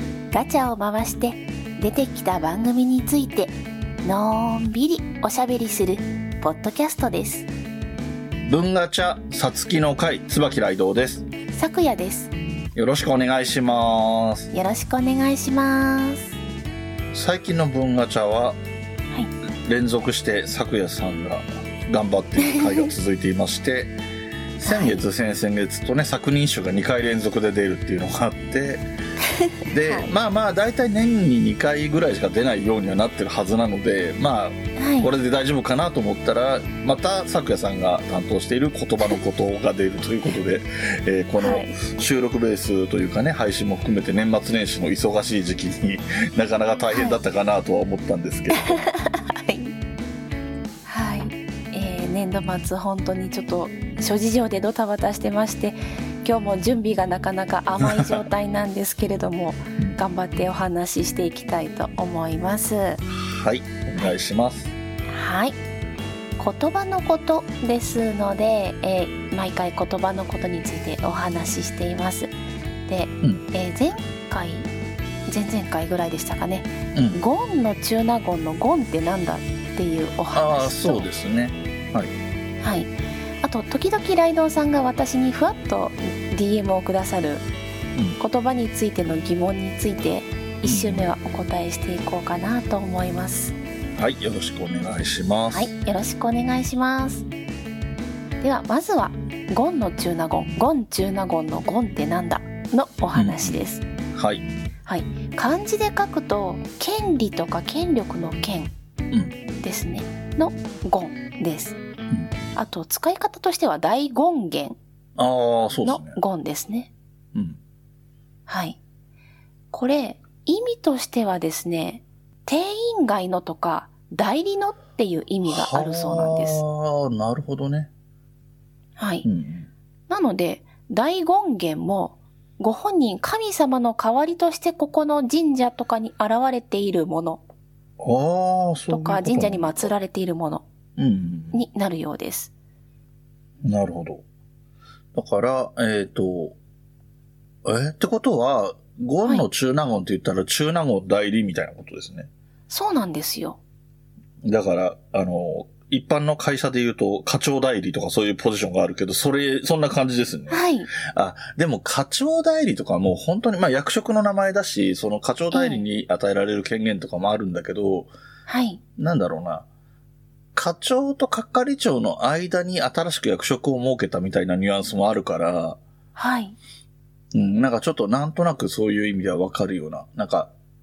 ガチャを回して出てきた番組についてのんびりおしゃべりするポッドキャストです文ガチャ、さつきの会、椿雷道です。さくやですよろしくお願いします。よろしくお願いします最近の文ガチャは、は連続して咲夜さんが頑張っている会が続いていまして、 先月、先々月とね、作人賞が2回連続で出るっていうのが あって、で、はいまあまあ、大体年に2回ぐらいしか出ないようにはなってるはずなので、まあ、はいこれで大丈夫かなと思ったらまた咲夜さんが担当している言葉のことが出るということで、えーこはのい収録ベースというかね配信も含めて年末年始の忙しい時期になかなか大変だったかなとは思ったんです けど、はい、はいえー年度末本当にちょっと諸事情でドタバタしてまして今日も準備がなかなか甘い状態なんですけれども頑張ってお話ししていきたいと思いますはいお願いしますはい言葉のことですので、えー毎回言葉のことについてお話ししていますで、んえー前回前々回ぐらいでしたかね「うんゴンの中納言の「ゴンってなんだっていうお話とああそうですねはい、あと時々ライドウさんが私にふわっと DM をくださる言葉についての疑問について1周目はお答えしていこうかなと思いますはいよろしくお願いしますはいよろしくお願いしますではまずは「ゴンの中納言」「ゴン中納言のゴンってなんだ?」のお話です、はい、漢字で書くと「権利」とか「権力の権」ですね、の「ゴン」です、んあと使い方としては「大権現」ああそうですのね、ゴンですね。うん、はい。これ、意味としてはですね、定員外のとか、代理のっていう意味があるそうなんです。ああなるほどね、。はいうん、なので、大権現も、ご本人神様の代わりとしてここの神社とかに現れているものああそういうことか、神社に祀られているものうんになるようです。なるほど。だから、えっ、と、えってことは、ゴンの中納言って言ったら中納言代理みたいなことですね。そうなんですよ。だから、あの、一般の会社で言うと課長代理とかそういうポジションがあるけど、それ、そんな感じですね。はい。あ、でも課長代理とかもう本当に、まあ役職の名前だし、その課長代理に与えられる権限とかもあるんだけど、はい。なんだろうな。課長と係長の間に新しく役職を設けたみたいなニュアンスもあるから、はい。うん、なんかちょっとなんとなくそういう意味ではわかるような。なんか、